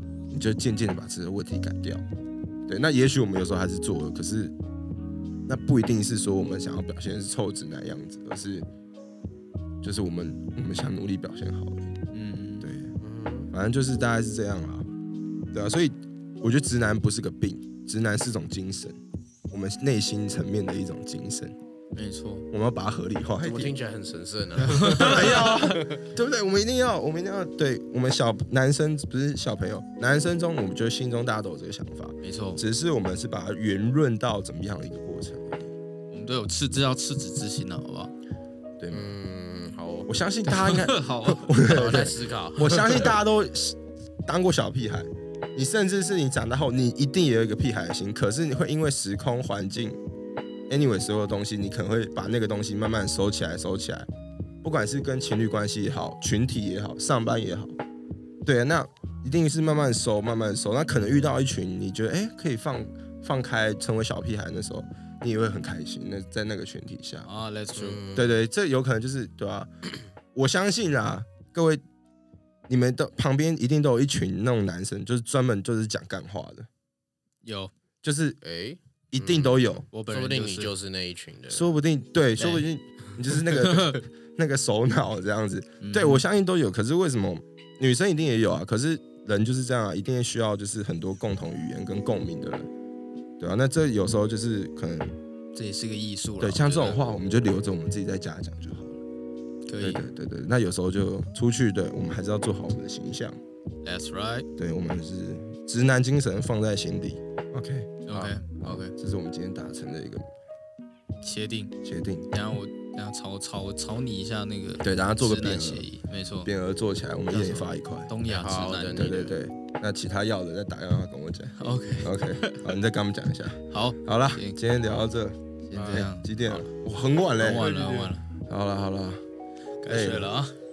你就渐渐的把这个问题改掉。对，那也许我们有时候还是做了，可是那不一定是说我们想要表现是臭直男样子，而是就是我们我们想努力表现好而已。嗯，对。嗯，反正就是大概是这样啦，对啊，所以我觉得直男不是个病，直男是种精神，我们内心层面的一种精神，没错，我们要把它合理化一怎么听点，起来很神圣呢、啊？ 当然要啊，对不对？我们一定要，我们一定要，对我们小男生不是小朋友，男生中我们觉得心中大家都有这个想法，没错，只是我们是把它圆润到怎么样的一个过程而已，我们都有赤，这叫赤子之心了，啊好不好？对吗？嗯，好 哦，我相信大家应该， 好啊， 我在思考。我相信大家都当过小屁孩，你甚至是你长大后，你一定也有一个屁孩的心，可是你会因为时空环境，anyway 所有的东西，你可能会把那个东西慢慢收起来，收起来，不管是跟情侣关系也好，群体也好，上班也好，对啊，那一定是慢慢收，慢慢收，那可能遇到一群你觉得哎、诶可以放放开，成为小屁孩的时候，你也会很开心，那在那个群体下，啊，Let's go，嗯，对对，这有可能就是对啊？ 我相信啊，各位，你们都旁边一定都有一群那种男生，就是专门就是讲干话的，有就是哎、一定都有，我本说不人定你就就是是那一群的。说不定对，说不定你就是那个那个首脑这样子。嗯对我相信都有，可是为什么女生一定也有啊？可是人就是这样啊，一定需要就是很多共同语言跟共鸣的人。对啊，那这有时候就是可能这也是个艺术啦对，我像这觉种得话，我们就留着我们自己在家讲就好了。可对以对对对，那有时候就出去的，我们还是要做好我们的形象。 ，That's right，OK 对我们是直男精神放在心底。OK 好 OK，这是我们今天达成的一个协定，协定。等一下我等一下吵吵吵你一下那个对，然后做个直匾男协额，议，没错，匾额做起来，我们一人发一块。东亚好直的男对对对，那其他要的再打电话跟我讲。 ，OK， OK，好，你再跟他们讲一下。好，好了，行今天聊到这，哎先这样，几点好了？我很晚嘞很。晚了，很晚了，好了好了，该睡了啊